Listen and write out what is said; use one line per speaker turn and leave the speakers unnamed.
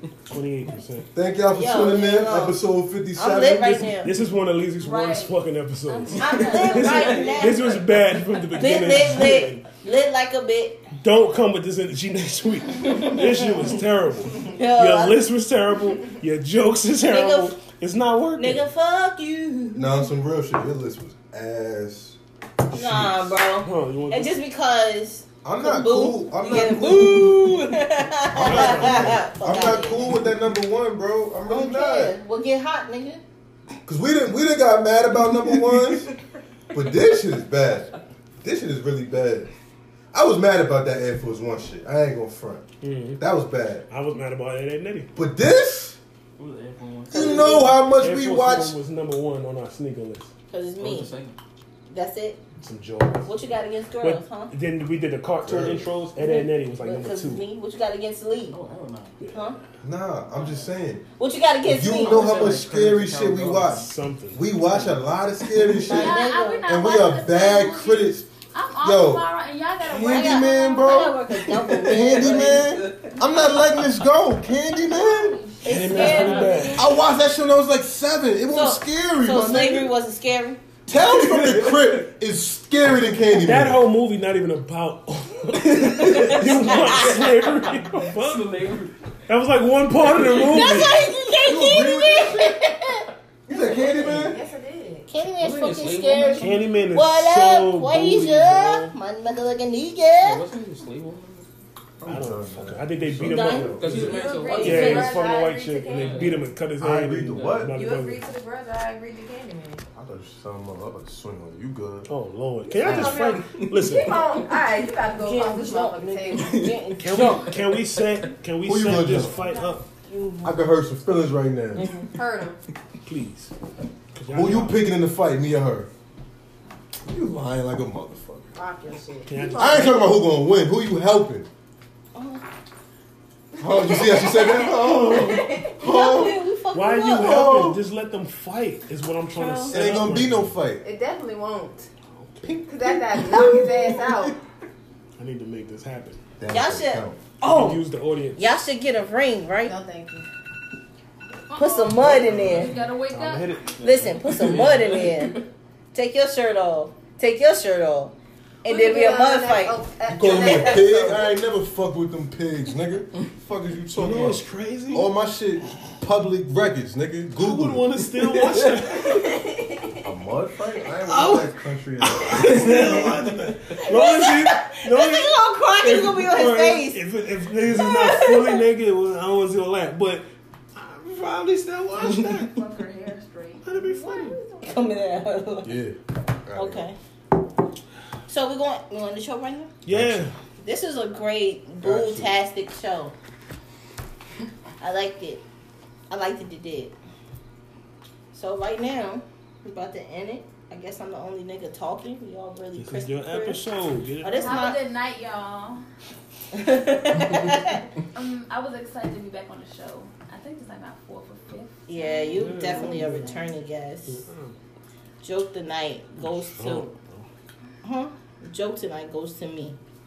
28%.
Thank y'all for
Yo,
tuning in.
yo.
Episode
I'm
57.
lit right
This-
now.
This is one of Lizzie's
Right.
worst fucking episodes.
I'm lit right now.
This was bad from the
Lit,
beginning.
lit, lit. Lit like a bit.
Don't come with this energy next week. This shit was terrible. Your
Yo,
list was terrible. Your jokes is terrible.
Uh, Nigga-
it's not working.
nigga, fuck you.
Nah, some real shit. Your list was ass.
Nah, bro.
Huh, you want
And
this?
just because
I'm not
Boo.
cool. I'm
yeah,
not cool.
boo.
I'm not cool with that number one, bro. I'm really
Don't
not.
care. Well, get hot, nigga.
Cause we didn't we didn't got mad about number ones, but this shit is bad. This shit is really bad. I was mad about that Air Force One shit. I ain't gonna front.
Mhm.
That was bad.
I was mad about that and Nitty.
But this,
Who was the F one? Oh,
you know how much
Air
we
Force
watch.
One was number one on our sneaker list.
Cause it's
What was the
me.
second?
That's it.
Some jokes.
What you got against girls,
What-
huh?
Then we did the cartoon
Right.
intros. Ed, Ed, and Eddie was like number
Because it's
two.
me. What you got against Lee,
Oh, hell no.
huh?
Nah, I'm just saying.
What you got against
You
me?
know how much scary shit we watch.
Something.
We watch a lot of scary shit,
Y'all- we not
and we
watching
are
the same
bad
movie.
critics.
I'm off
Yo,
tomorrow and y'all gotta work.
Candyman,
I
bro.
gotta work a double
Candyman. I'm not letting this go. Candyman.
It's
Candyman's pretty
scary.
bad.
I watched that show when I was like seven. It was
So-
scary.
So
my
slavery
nigga.
wasn't scary.
Tales from the Crypt is scarier than Candyman.
That whole movie not even about you want slavery. Fuck. That was like one part of the movie.
That's why you
You
can't
agree with
Candyman.
You said Candyman?
Yes, I did.
Candyman's
Wasn't it
fucking
slave
scary.
Candyman is
What
so
up,
booty,
Quasia?
bro.
My motherfucking nigga.
Wasn't he a slave woman?
I don't know. fuck. I think they beat him
Done?
up.
Because he was married to a white
Yeah, he
woman.
was from the
I
white
agree
chick,
to
and they
Candyman.
beat him and cut his
I
head.
agree
and-
to what?
Not
You
together.
agreed to the brother, I agreed to Candyman.
I thought you said something about other swing on you. You good.
Oh lord! Can y'all just frank? Listen,
Keep on. Alright, you gotta go off this
Jump,
motherfucking
nigga.
table.
can
Jump.
we can we set can we
Who you
set
gonna
this
jump?
fight up,
I could hurt some feelings right now.
Hurt him.
please? 'Cause y'all
Who you
know-
picking in the fight, me or her? You lying like a motherfucker.
Rock your shit.
Can I just-
I ain't talking about who gonna win. Who you helping? Oh, you see how she said that? Oh,
Y'all
oh.
weird, we fucking
Why are you
up.
helping? Just let them fight. Is what I'm trying to
It
It
say.
ain't gonna be no fight.
It definitely won't. Cause that guy knock his ass out.
I need to make this happen.
That
Y'all
shit
should-
count.
Oh, use the audience.
Y'all should get a ring, right?
No, thank you.
Put some mud in there.
You gotta wake
I'ma hit
up.
it.
Listen, put some mud in there. Take your shirt off. Take your shirt off. And
We
then
can
be a
get on
mud
that-
fight.
oh,
You
at-
call me a
at-
pig? I ain't never fuck with them pigs, nigga. fuck is you
You
talking
know what's
about?
crazy?
All my shit public records, nigga.
Who would
Google it.
want to still watch that?
I'm mud fight? I ain't
Oh.
watched that country. in a-
Long as you, long
This nigga gonna cry. It's gonna be on his
or
face.
If, if, if niggas is not fully naked, well, I don't want to see all that. But I probably still watch that.
Fuck her hair straight.
That'd be funny.
Come in there.
yeah.
Okay. So we're going we on the show right now?
Yeah.
This is a great
Gotcha.
boo-tastic show. I liked it. I liked it it did. So right now, we're about to end it. I guess I'm the only nigga talking. We all really
This is
crispy
your
crisp.
episode. Get
Oh,
it?
this
Have a
not.
good night, y'all. Um, I was excited to be back on the show. I think it's like my fourth or fifth.
yeah, you
Yeah.
definitely a returning guest.
Mm-hmm.
Joke tonight goes to
Oh,
huh? Joke tonight goes to me.